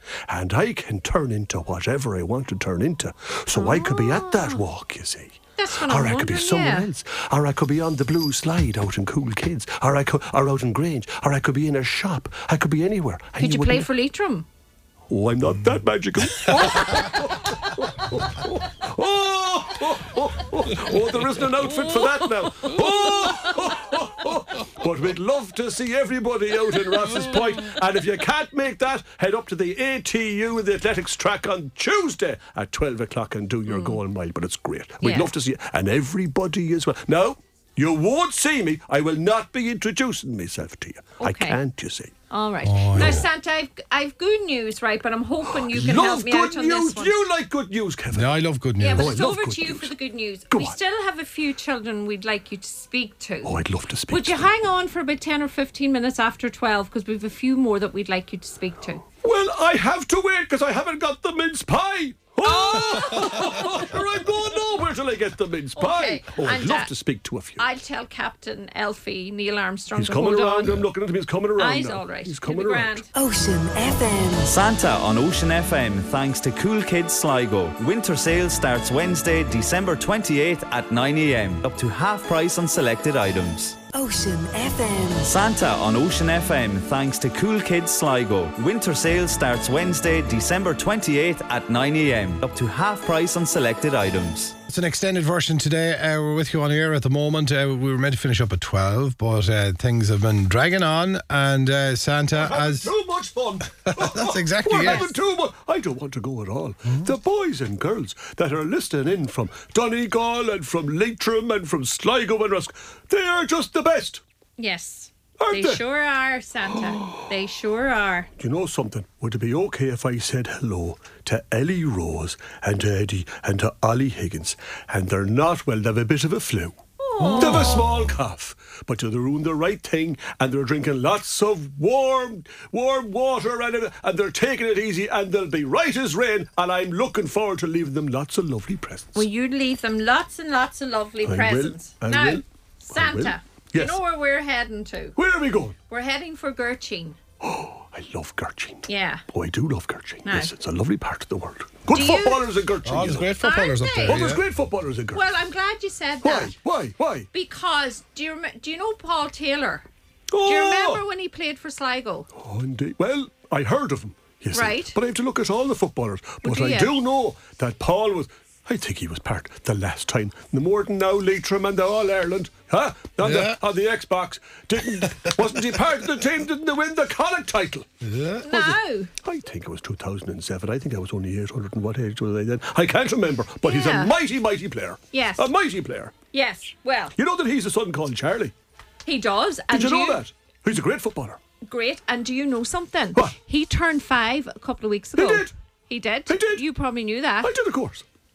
and I can turn into whatever I want to turn into. So I could be at that walk, you see. Ah. That's what or I'm I could be wondering, somewhere yeah. else. Or I could be on the blue slide out in Cool Kids. Or I could, or out in Grange. Or I could be in a shop. I could be anywhere. and Could you wouldn't play know. for Leitrim? Oh, I'm not that magical. oh, oh, oh, oh. Oh, there isn't an outfit for that now. Oh, oh, oh, oh. But we'd love to see everybody out in Ross's Point. And if you can't make that, head up to the ATU, the athletics track, on Tuesday at 12 o'clock and do your goal mile. But it's great. We'd Hmm. Yeah. love to see you. And everybody as well. No, you won't see me. I will not be introducing myself to you. I Okay. can't, you see. All right. Oh, now, Santa, I've, I've good news, right? But I'm hoping you can Love help me good out on news. this one. You like good news, Kevin. No, I love good news. yeah, but Oh, I it's love over good to you news. for the good news. Go we on. still have a few children we'd like you to speak to. Oh, I'd love to speak. Would to you them. hang on for about 10 or 15 minutes after 12? Because we've a few more that we'd like you to speak to. Well, I have to wait because I haven't got the mince pie. Oh, I'm going nowhere till I get the mince pie. Okay, Oh, I'd and, love uh, to speak to a few. I'll tell Captain Elfie Neil Armstrong He's to coming hold around. on. I'm looking at him. He's coming around. Eyes now. all right. He's He'll be coming around. grand. Ocean FM. Santa on Ocean FM thanks to Cool Kids Sligo. Winter sale starts Wednesday, December 28th at 9am. Up to half price on selected items. Ocean FM. Santa on Ocean FM thanks to Cool Kids Sligo. Winter sale starts Wednesday, December 28th at 9am. Up to half price on selected items. It's an extended version today. Uh, we're with you on air at the moment. Uh, we were meant to finish up at 12, but uh, things have been dragging on. And uh, Santa, as Too much fun. That's exactly We're it. having too much. I don't want to go at all. The boys and girls that are listening in from Donegal and from Leitrim and from Sligo and Rusk, they are just the best. Yes. Aren't They they? sure are, Santa. they sure are. Do you know something? Would it be okay if I said hello to Ellie Rose and to Eddie and to Ollie Higgins? And they're not well, they've a bit of a flu. They've a small cough, but they're doing the right thing and they're drinking lots of warm, warm water and, and they're taking it easy and they'll be right as rain. And I'm looking forward to leaving them lots of lovely presents. Well, you leave them lots and lots of lovely I will, presents. I now, will, I Santa, will. you Yes. know where we're heading to? Where are we going? We're heading for Gertrude. I love Gertrude. Yeah. Oh, I do love Gertrude. No. Yes, it's a lovely part of the world. Good Do you- footballers in Gertrude. all you those know. Oh, great footballers up Aren't there. they? Oh, there's yeah. great footballers in Gertrude. Well, I'm glad you said Why? that. Why? Why? Because do you, rem- do you know Paul Taylor? Oh, Do you remember when he played for Sligo? Oh, indeed. Well, I heard of him. You see. Right. But I have to look at all the footballers. But do I you? do know that Paul was. I think he was part the last time. The Morton now Leitrim and the All Ireland, huh? On, Yeah. the, on the Xbox, didn't wasn't he part of the team? Didn't they win the Connacht title? No. I think it was 2007. I think I was only 800 and what age was I then? I can't remember. But he's Yeah. a mighty, mighty player. Yes. a mighty player. Yes. Well, You know that he's a son called Charlie. he does. Did and you know that? He's a great footballer. Great. And do you know something? What? He turned five a couple of weeks ago. did. He did. He did. You probably knew that. I did, of course.